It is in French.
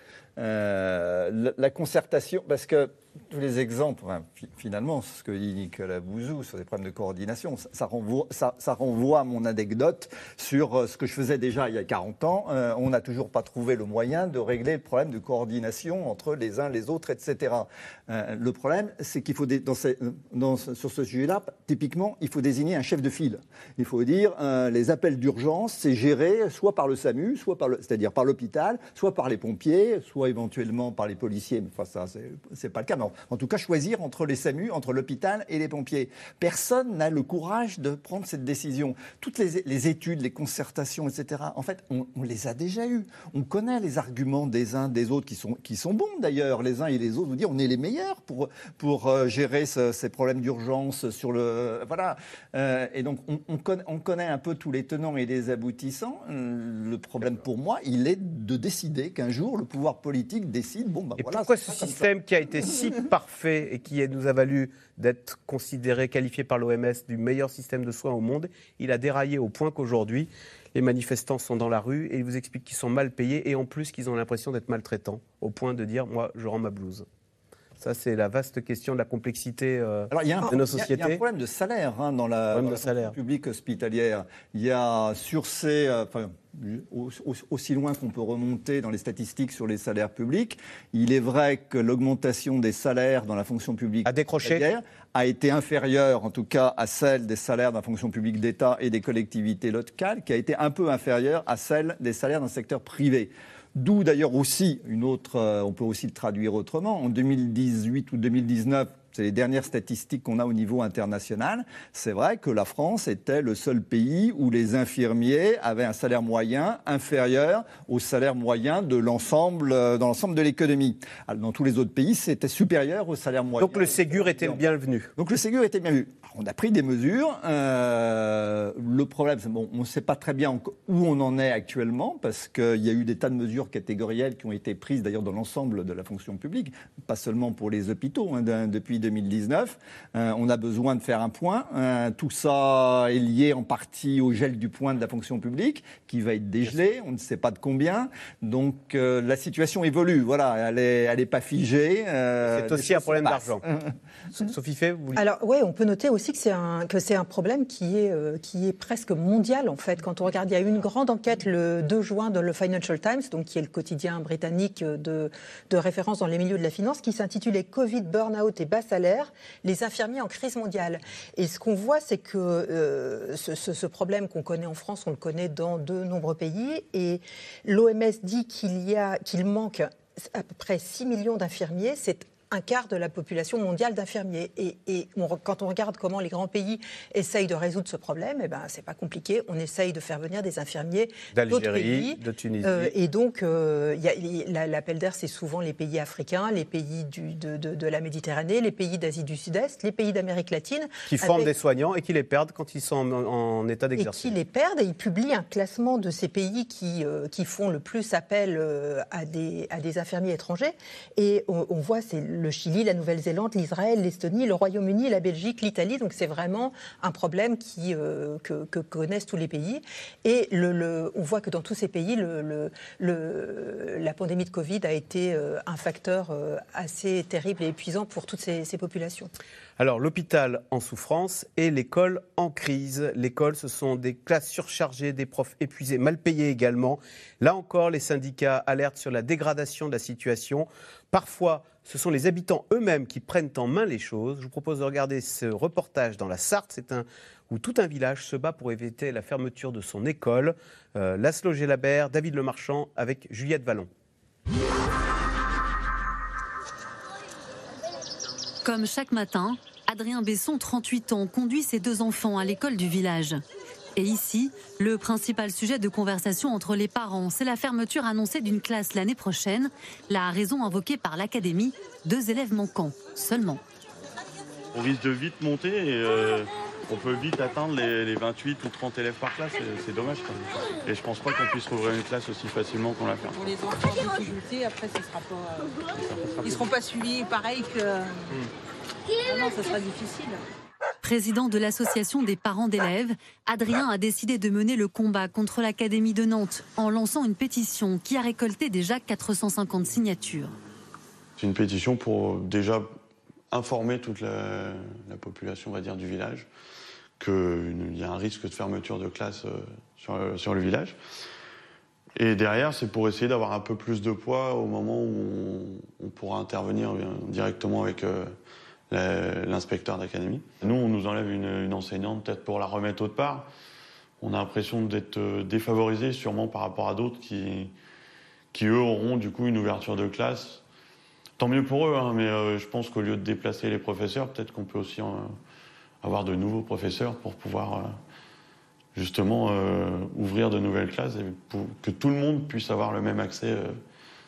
Euh, la concertation, parce que tous les exemples, finalement, ce que dit Nicolas Bouzou sur des problèmes de coordination, ça, renvoie, à mon anecdote sur euh, ce que je faisais déjà il y a 40 ans. Euh, on n'a toujours pas trouvé le moyen de régler le problème de coordination entre les uns les autres, etc. Euh, le problème, c'est qu'il faut, sur ce sujet-là, typiquement, il faut désigner un chef de file. Il faut dire euh, les appels d'urgence, c'est géré soit par le SAMU, c'est-à-dire par l'hôpital, soit par les pompiers, soit éventuellement par les policiers. Mais enfin, ça, c'est, pas le cas. En, en tout cas, choisir entre les SAMU, entre l'hôpital et les pompiers. Personne n'a le courage de prendre cette décision. Toutes les, les études, les concertations, etc. En fait, on, on les a déjà eues. On connaît les arguments des uns des autres qui sont, qui sont bons d'ailleurs. Les uns et les autres vous dire on est les meilleurs pour, pour euh, gérer ce- ces problèmes d'urgence sur le. Voilà. Euh, et donc, on, on connaît, on connaît un peu tous les tenants et les aboutissants. Euh, Le problème pour moi, il est de décider qu'un jour, le pouvoir politique décide bon, ben voilà. pourquoi ce système qui a été si parfait et qui nous a valu d'être considéré, qualifié par l'OMS du meilleur système de soins au monde, il a déraillé au point qu'aujourd'hui, Les manifestants sont dans la rue et ils vous expliquent qu'ils sont mal payés et en plus qu'ils ont l'impression d'être maltraitants, au point de dire moi, je rends ma blouse. Ça, c'est la vaste question de la complexité euh, Alors, il y a un, de nos il y a- sociétés. Il y a un problème de salaire hein, dans la, dans la publique hospitalière. Il y a sur ces, euh, enfin, au- au- aussi loin qu'on peut remonter dans les statistiques sur les salaires publics, il est vrai que l'augmentation des salaires dans la fonction publique A décroché a été inférieure, en tout cas, à celle des salaires dans la fonction publique d'État et des collectivités locales, qui a été un peu inférieure à celle des salaires dans le secteur privé. D'où d'ailleurs aussi une autre, euh, on peut aussi le traduire autrement. En 2018 ou 2019, c'est les dernières statistiques qu'on a au niveau international. C'est vrai que la France était le seul pays où les infirmiers avaient un salaire moyen inférieur au salaire moyen de l'ensemble, euh, dans l'ensemble de l'économie. Dans tous les autres pays, c'était supérieur au salaire moyen. Donc le Ségur était le bienvenu. Donc le Ségur était bien vu. Alors, on a pris des mesures. Euh, le problème, c'est bon, on ne sait pas très bien où on en est actuellement parce qu'il y a eu des tas de mesures catégorielles qui ont été prises d'ailleurs dans l'ensemble de la fonction publique, pas seulement pour les hôpitaux hein, depuis 2019. Euh, on a besoin de faire un point. Euh, tout ça est lié en partie au gel du point de la fonction publique qui va être dégelé. On ne sait pas de combien. Donc euh, la situation évolue. Voilà, elle n'est elle est pas figée. Euh, C'est aussi un problème d'argent. Sophie Fay, vous Alors oui, on peut noter aussi que c'est un que c'est un problème qui est euh, qui est presque mondial en fait. Quand on regarde, il y a eu une grande enquête le 2 juin dans le Financial Times, donc qui est le quotidien britannique de de référence dans les milieux de la finance, qui s'intitulait Covid, burn-out et bas les infirmiers en crise mondiale. Et ce qu'on voit, c'est que euh, ce, problème qu'on connaît en France, on le connaît dans de nombreux pays. Et l'OMS dit qu'il qu'il manque à peu près 6 millions d'infirmiers. C'est un quart de la population mondiale d'infirmiers. Et, et on- quand on regarde comment les grands pays essayent de résoudre ce problème, eh ben, c'est pas compliqué. On essaye de faire venir des infirmiers d'autres d'Algérie, pays. de Tunisie. Euh, et donc, euh, l'appel d'air, c'est souvent les pays africains, les pays du- de, de- de la Méditerranée, les pays d'Asie du Sud-Est, les pays d'Amérique latine. qui forment avec- des soignants et qui les perdent quand ils sont en, en état et d'exercice. qui les perdent. Et ils publient un classement de ces pays qui, euh, qui font le plus appel à, des, à des infirmiers étrangers. Et on, on voit, c'est le Chili, la Nouvelle-Zélande, l'Israël, l'Estonie, le Royaume-Uni, la Belgique, l'Italie. Donc c'est vraiment un problème qui, euh, que, connaissent tous les pays. Et on voit que dans tous ces pays, la pandémie de Covid a été euh, un facteur euh, assez terrible et épuisant pour toutes ces, ces populations. Alors, l'hôpital en souffrance et l'école en crise. L'école, ce sont des classes surchargées, des profs épuisés, mal payés également. Là encore, les syndicats alertent sur la dégradation de la situation. Parfois, ce sont les habitants eux-mêmes qui prennent en main les choses. Je vous propose de regarder ce reportage dans la Sarthe. C'est un où tout un village se bat pour éviter la fermeture de son école. Euh, Laszlo Gelabert, David Lemarchand avec Juliette Vallon. Comme chaque matin, Adrien Besson, 38 ans, conduit ses deux enfants à l'école du village. Et ici, le principal sujet de conversation entre les parents, c'est la fermeture annoncée d'une classe l'année prochaine. La raison invoquée par l'académie, deux élèves manquants seulement. On risque de vite monter et euh, on peut vite atteindre les, les 28 ou 30 élèves par classe. C'est dommage. quand même. Et je pense pas qu'on puisse rouvrir une classe aussi facilement qu'on l'a fait. Pour les enfants en difficulté, après, ce sera pas, euh, ils seront pas suivis pareil que. Ah non, ça sera difficile. Président de l'association des parents d'élèves, Adrien a décidé de mener le combat contre l'Académie de Nantes en lançant une pétition qui a récolté déjà 450 signatures. C'est une pétition pour déjà informer toute la, la population, on va dire, du village qu'il y a un risque de fermeture de classe euh, sur, le- sur le village. Et derrière, c'est pour essayer d'avoir un peu plus de poids au moment où on, pourra intervenir euh, directement avec euh, l'inspecteur d'académie. Nous, on nous enlève une, enseignante, peut-être pour la remettre autre part. On a l'impression d'être euh, défavorisé, sûrement par rapport à d'autres qui, qui, eux, auront du coup une ouverture de classe. Tant mieux pour eux, hein, mais euh, je pense qu'au lieu de déplacer les professeurs, peut-être qu'on peut aussi euh, avoir de nouveaux professeurs pour pouvoir justement ouvrir de nouvelles classes et pour que tout le monde puisse avoir le même accès